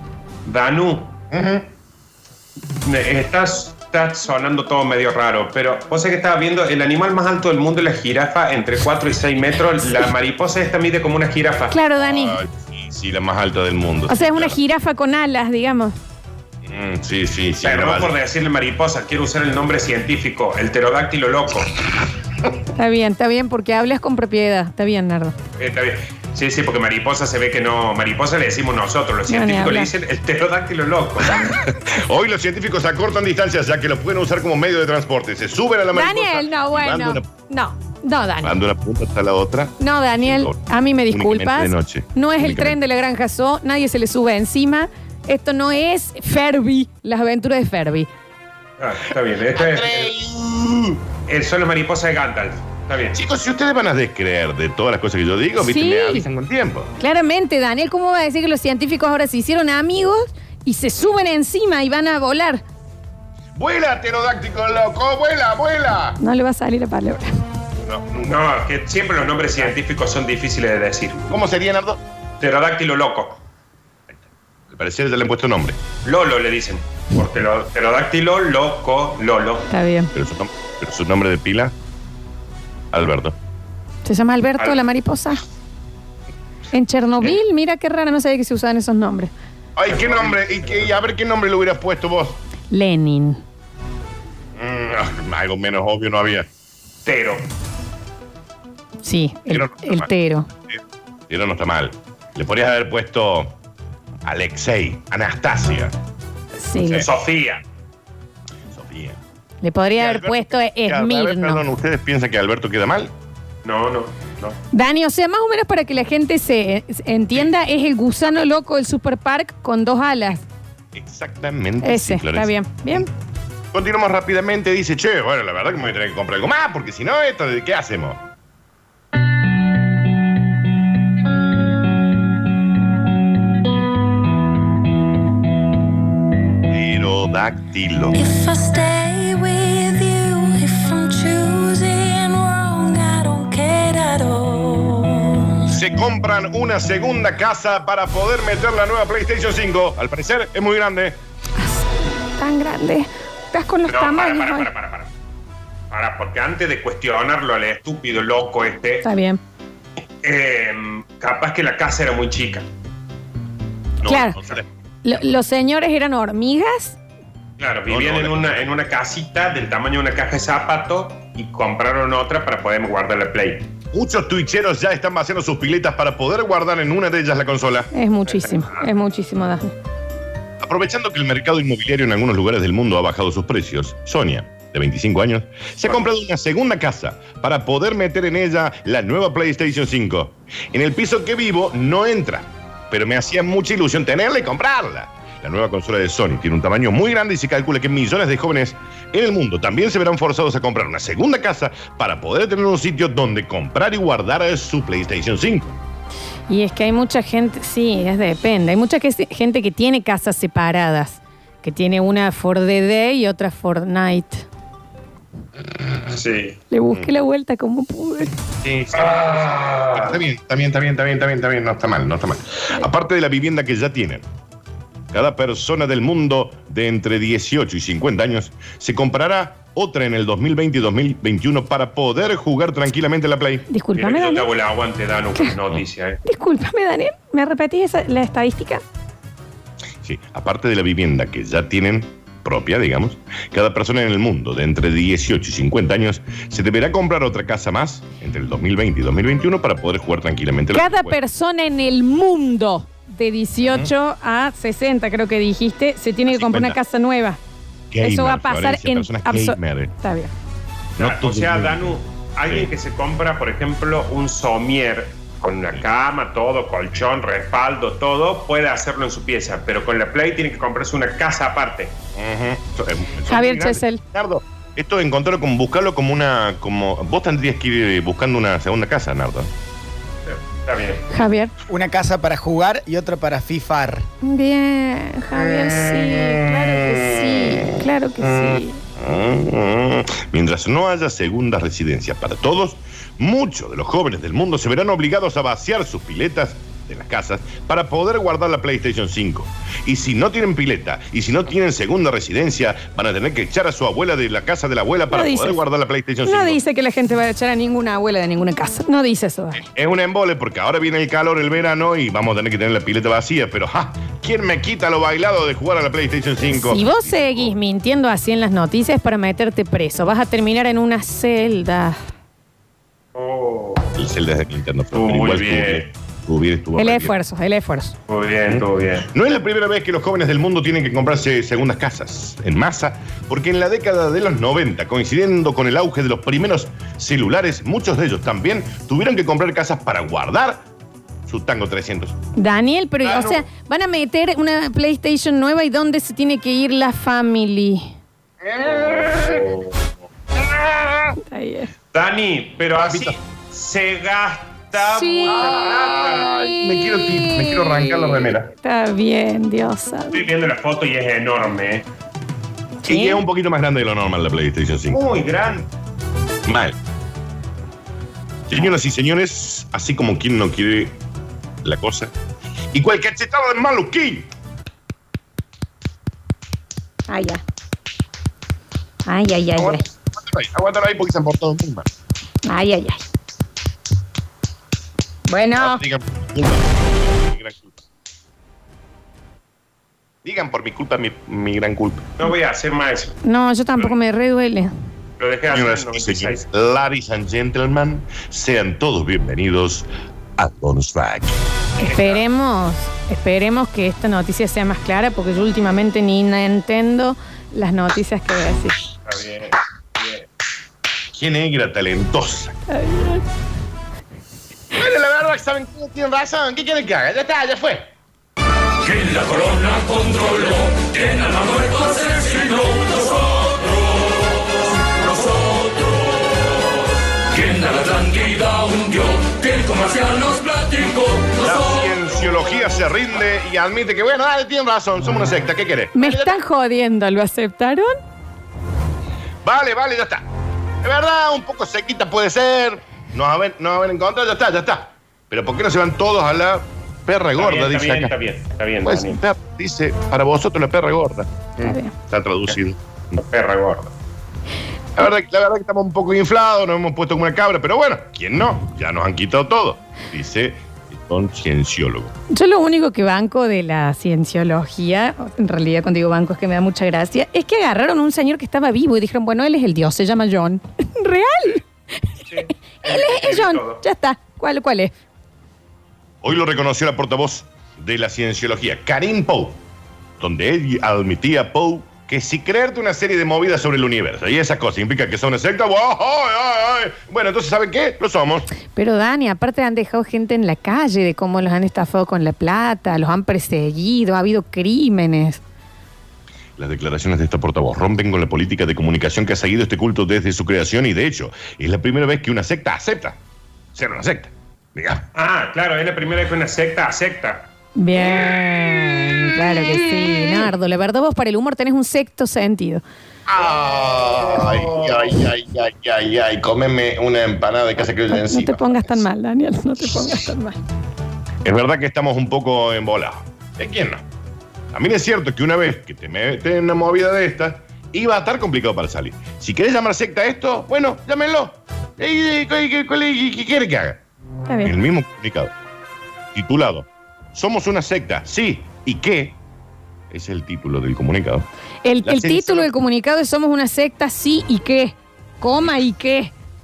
Danu, me- estás, estás sonando todo medio raro, pero vos sé que estaba viendo el animal más alto del mundo, la jirafa, entre 4 y 6 metros. La mariposa esta mide como una jirafa. Claro, Dani. Ay, sí, sí, la más alta del mundo. O sea, es una Claro. jirafa con alas, digamos. Mm, sí, sí, sí. Perdón grabado. por decirle mariposa, quiero usar el nombre científico, el pterodáctilo loco. Eh, Está bien, está bien, porque hablas con propiedad. Está bien, Nardo. Eh, está bien. Sí, sí, porque mariposa se ve que no. Mariposa le decimos nosotros, los No, ni científicos le hablar. dicen el pterodáctilo loco. Hoy los científicos acortan distancias ya que los pueden usar como medio de transporte. Se suben a la mariposa. Daniel, no, y bueno. Van de No, no, una, Daniel. van de una punta hasta la otra. No, Daniel, Cinco horas. a mí me disculpas. Únicamente de noche. No es el Únicamente. tren de la Granja Zoo, nadie se le sube encima. Esto no es Ferby, las aventuras de Ferby. Ah, está bien. Este es, eh, son las mariposas de Gandalf. Está bien. Chicos, si ustedes van a descreer de todas las cosas que yo digo, viste, Sí. me avisan con tiempo. Claramente, Daniel, ¿cómo va a decir que los científicos ahora se hicieron amigos y se suben encima y van a volar? ¡Vuela, pterodáctico loco! ¡Vuela, vuela! No le va a salir la palabra. No, no, que siempre los nombres científicos son difíciles de decir. ¿Cómo sería, Nardo? Pterodáctilo loco. Al parecer ya le han puesto nombre. Lolo le dicen. Por ptero- pterodáctilo loco, Lolo. Está bien. Pero su, nom- pero su nombre de pila, Alberto. ¿Se llama Alberto Al- la mariposa? En Chernobyl, mira qué raro, no sabía que se usaban esos nombres. Ay, ¿qué nombre? ¿Y, qué- y a ver qué nombre le hubieras puesto vos. Lenin. Mm, algo menos obvio no había. Tero. Sí, el, Pero no, el no. tero. Pero no está mal. Le podrías haber puesto Alexei, Anastasia, Sí, le, Sofía. Sofía. le podría Y haber Alberto- puesto Y a- a ver, Esmirno. Perdón, ¿ustedes piensan que Alberto queda mal? No, no, no. Dani, o sea, más o menos para que la gente se se entienda, es el gusano loco del Superpark con dos alas. Exactamente. sí, Ese, Florencia. está bien. Bien. Continuamos rápidamente. Dice, che, bueno, la verdad que me voy a tener que comprar algo más, porque si no, esto, ¿de qué hacemos? Pterodáctilo. If I stay with you, if I'm choosing wrong, I don't care at all. Se compran una segunda casa para poder meter la nueva PlayStation 5. Al parecer es muy grande. Tan grande. Estás con los No, para, tamaños. para, hoy. para, para, para. Para, porque antes de cuestionarlo al estúpido loco este, Está bien. eh, capaz que la casa era muy chica. No, Claro. no sé. Lo- los señores eran hormigas. Claro, No, vivían no, en, la- una, en una casita del tamaño de una caja de zapatos y compraron otra para poder guardar la Play. Muchos tuicheros ya están vaciando sus piletas para poder guardar en una de ellas la consola. Es muchísimo. Es muchísimo, Dani. Aprovechando que el mercado inmobiliario en algunos lugares del mundo ha bajado sus precios, Sonia, de 25 años, se ha comprado una segunda casa para poder meter en ella la nueva PlayStation 5. En el piso que vivo no entra, pero me hacía mucha ilusión tenerla y comprarla. La nueva consola de Sony tiene un tamaño muy grande y se calcula que millones de jóvenes en el mundo también se verán forzados a comprar una segunda casa para poder tener un sitio donde comprar y guardar su PlayStation 5. Y es que hay mucha gente, sí, es depende. Hay mucha que- gente que tiene casas separadas. Que tiene una for the day y otra for night. Sí. Le busqué la vuelta como pude. Ah, Está bien, está bien, está bien, está bien, está bien, está bien, no está mal, no está mal. Aparte de la vivienda que ya tienen, cada persona del mundo de entre 18 y 50 años se comprará otra en el 2020 y 2021 para poder jugar tranquilamente la Play. Mira que Discúlpame, yo te Daniel. hago el aguante, Danu, con noticia, ¿eh? Discúlpame, Daniel. ¿Me repetís esa- la estadística? Sí, aparte de la vivienda que ya tienen propia, digamos, cada persona en el mundo de entre 18 y 50 años se deberá comprar otra casa más entre el 2020 y 2021 para poder jugar tranquilamente la Cada Play. persona en el mundo de 18 a 60, creo que dijiste, se tiene que comprar una 50. casa nueva. Eso va a Gamer, pasar Florencia, en... personas abso- gamer. Está bien. No Ah, o todo sea, el mundo. Danu, alguien Sí. que se compra, por ejemplo, un somier con una cama, todo, colchón, respaldo, todo, puede hacerlo en su pieza, pero con la Play tiene que comprarse una casa aparte. Eso es- eso es Javier muy grande. Chesel. Nardo, esto encontrarlo como buscarlo como una. como Vos tendrías que ir eh, buscando una segunda casa, Nardo. Está bien. Javier. Una casa para jugar y otra para fifar. Bien, Javier, sí, claro que sí, claro que Mm. sí. Mientras no haya segundas residencias para todos, muchos de los jóvenes del mundo se verán obligados a vaciar sus piletas de las casas para poder guardar la PlayStation 5. Y si no tienen pileta y si no tienen segunda residencia, van a tener que echar a su abuela de la casa de la abuela para dices. poder guardar la PlayStation 5. No dice que la gente va a echar a ninguna abuela de ninguna casa. No dice eso, Dani. Es un embole porque ahora viene el calor, el verano y vamos a tener que tener la pileta vacía, pero ja, ¿Quién me quita lo bailado de jugar a la PlayStation 5? Si vos seguís mintiendo así en las noticias para meterte preso, vas a terminar en una celda. Oh, El Zelda es de Nintendo. Flor, Estuvo pero muy igual bien. Tuvo, tuvo bien, estuvo El re bien. esfuerzo, el esfuerzo. estuvo bien, estuvo bien. No es la primera vez que los jóvenes del mundo tienen que comprarse segundas casas en masa, porque en la década de los 90, coincidiendo con el auge de los primeros celulares, muchos de ellos también tuvieron que comprar casas para guardar su Tango 300. Daniel, pero Claro. o sea, van a meter una PlayStation nueva y dónde se tiene que ir la family. Está bien. Dani, pero así se gasta. Sí. Ah, Ay, me quiero ti- me quiero arrancar la remera. Está bien, diosa. Estoy viendo la foto y es enorme. ¿eh? Y ¿Qué? es un poquito más grande de lo normal la PlayStation 5. Muy grande. Mal. Señoras y señores, así como quien no quiere la cosa. Y cualquier chetado de maluquín. Ay, ya. Ay, ay, ay, ay. Aguántalo ahí, aguántalo ahí porque se han portado muy mal. Ay, ay, ay. Bueno, Ah, Digan por mi culpa, mi gran culpa. Digan por mi culpa mi, mi gran culpa. No voy a hacer más eso. no, yo tampoco me re duele. Lo dejé hacer en Señoras y 96. señores, ladies and gentlemen, sean todos bienvenidos a Bonus Track. Esperemos, esperemos que esta noticia sea más clara porque yo últimamente ni entiendo las noticias que voy a decir. Está bien. bien. Qué negra talentosa. Bueno, la verdad que saben que tienen razón. ¿Qué quieren que haga? Ya está, ya fue. Quien a la Atlántida hundió, que el comercial nos platicó. La cienciología se rinde y admite que, bueno, dale, tienen razón, somos una secta, ¿qué querés? Me Vale, ya está. están jodiendo, ¿lo aceptaron? Vale, vale, ya está. Es verdad, un poco sequita puede ser. Nos haber, nos haber encontrado, ya está, ya está. Pero ¿por qué no se van todos a la perra Está bien, gorda? está dice bien, acá. está bien, está bien, Pues, Dani. perra, dice, para vosotros la perra gorda. Está bien. Está traducido. Perra gorda. La verdad, la verdad que estamos un poco inflados, nos hemos puesto como una cabra, pero bueno, ¿quién no? Ya nos han quitado todo, dice el concienciologo. Yo lo único que banco de la cienciología, en realidad cuando digo banco es que me da mucha gracia, es que agarraron a un señor que estaba vivo y dijeron, bueno, él es el dios, se llama John. ¿Real? Sí. Él es el John. Ya está. ¿Cuál, cuál es? Hoy lo reconoció la portavoz de la cienciología, Karim Poe, donde él admitía Poe que si creerte una serie de movidas sobre el universo y esas cosas implica que son una secta, ¡guau! ¡ay, ay, ay! bueno, entonces ¿saben qué? Lo somos. Pero Dani, aparte han dejado gente en la calle de cómo los han estafado con la plata, los han perseguido, ha habido crímenes. Las declaraciones de esta portavoz rompen con la política de comunicación que ha seguido este culto desde su creación y de hecho es la primera vez que una secta acepta ser una secta. Diga, Ah, claro, es la primera vez que una secta acepta. Bien, claro que sí, Nardo. La verdad vos para el humor tenés un sexto sentido. ay, ay, ay, ay, ay, ay, cómeme una empanada de casa que No, no te pongas tan mal, Daniel, no te pongas tan mal. Es verdad que estamos un poco embolados. ¿De quién no? También es cierto que una vez que te metes en una movida de estas, iba a estar complicado para salir. Si querés llamar secta a esto, bueno, llámenlo. Ey, ey, ¿Qué qué- qué- qué quiere que haga? Está El bien. mismo comunicado, titulado Somos una secta, sí, ¿y qué? Es el título del comunicado. El, La el ciencia- título del comunicado es Somos una secta, sí y qué. Coma y qué.